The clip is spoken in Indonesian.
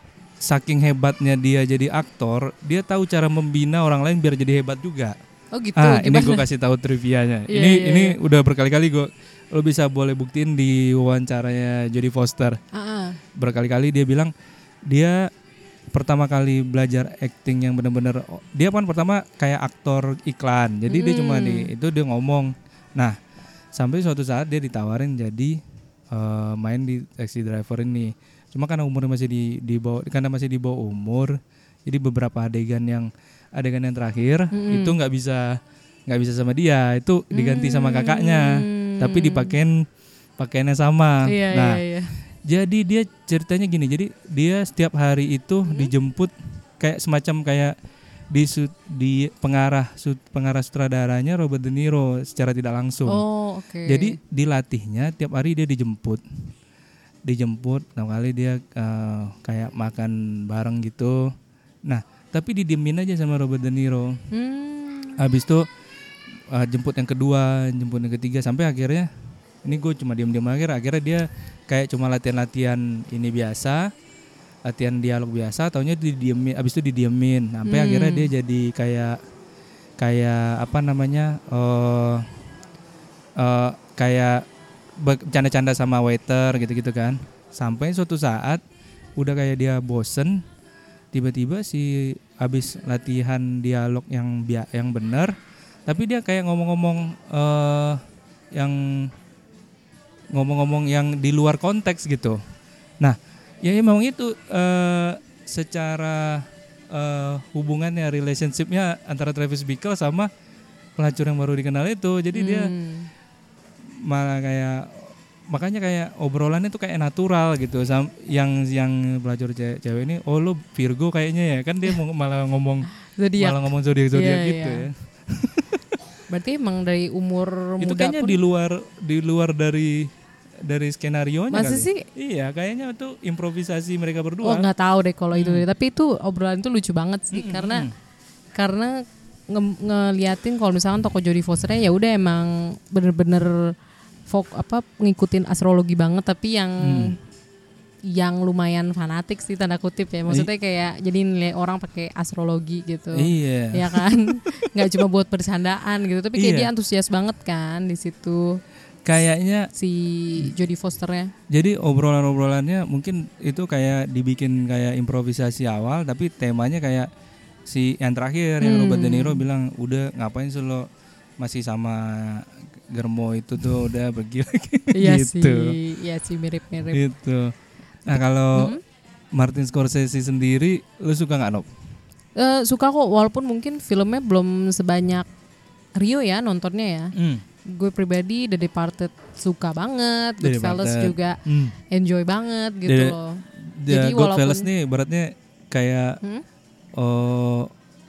saking hebatnya dia jadi aktor, dia tahu cara membina orang lain biar jadi hebat juga. Oh gitu. ah, ini gue kasih tahu trivianya. Iya, ini iya, ini iya. udah berkali-kali gue lo bisa boleh buktiin di wawancaranya Jodie Foster. Ah, ah. Berkali-kali dia bilang dia pertama kali belajar acting yang benar-benar dia kan pertama kayak aktor iklan. Jadi dia cuma Hmm. di itu dia ngomong. Nah, sampai suatu saat dia ditawarin jadi eh, main di taxi driver ini. Cuma karena umurnya masih di di bawah karena masih di bawah umur, jadi beberapa adegan yang adegan yang terakhir Mm-mm. itu nggak bisa nggak bisa sama dia, itu diganti sama kakaknya. Tapi dipakein pakaiannya sama. Iya, nah, iya, iya. Jadi dia ceritanya gini, jadi dia setiap hari itu Hmm? dijemput kayak semacam kayak di su- di pengarah su- pengarah sutradaranya Robert De Niro secara tidak langsung. Oh, oke. Jadi dilatihnya tiap hari dia dijemput. Dijemput, enam kali dia eh, kayak makan bareng gitu. Nah, tapi didiemin aja sama Robert De Niro. Hmm. Habis itu eh, jemput yang kedua, jemput yang ketiga sampai akhirnya ini gue cuma diam-diam akhir akhirnya dia kayak cuma latihan-latihan ini biasa latihan dialog biasa taunya didiemin habis itu didiemin sampai Hmm. akhirnya dia jadi kayak kayak apa namanya eh eh, kayak bercanda-canda sama waiter gitu-gitu kan sampai suatu saat udah kayak dia bosen tiba-tiba si habis latihan dialog yang yang benar tapi dia kayak ngomong-ngomong eh yang ngomong-ngomong yang di luar konteks gitu nah ya memang itu eh secara eh hubungannya relationshipnya antara Travis Bickle sama pelacur yang baru dikenal itu jadi dia Hmm. malah kayak makanya kayak obrolannya tuh kayak natural gitu Sam- yang yang pelacur cewek, cewek ini oh lu Virgo kayaknya ya kan dia malah ngomong Zodiak. malah ngomong zodiak zodiak Iya, gitu iya. ya Berarti emang dari umur itu muda kayaknya pun di luar di luar dari dari skenario nya Masa sih? iya kayaknya itu improvisasi mereka Oh berdua nggak tahu deh kalau itu Hmm. deh. Tapi itu obrolan itu lucu banget sih karena karena nge- ngeliatin kalau misalkan toko Jodie Fosternya ya udah emang bener-bener fok apa ngikutin astrologi banget tapi yang Hmm. yang lumayan fanatik sih tanda kutip ya maksudnya kayak jadi nilai orang pakai astrologi gitu iya ya kan nggak cuma buat bercandaan gitu tapi kayak Iya. dia antusias banget kan di situ kayaknya si Jodie Fosternya jadi obrolan-obrolannya mungkin itu kayak dibikin kayak improvisasi awal tapi temanya kayak si yang terakhir yang Hmm. Robert De Niro bilang udah ngapain sih lo masih sama Germo itu tuh udah pergi lagi iya gitu sih iya sih mirip-mirip gitu nah kalau Hmm. Martin Scorsese sendiri lu suka nggak Nob? Eh, suka kok walaupun mungkin filmnya belum sebanyak Rio ya nontonnya ya. Hmm. Gue pribadi The Departed suka banget, The Goodfellas Departed. juga Hmm. enjoy banget gitu The- loh. The Jadi Goodfellas nih beratnya kayak Hmm? oh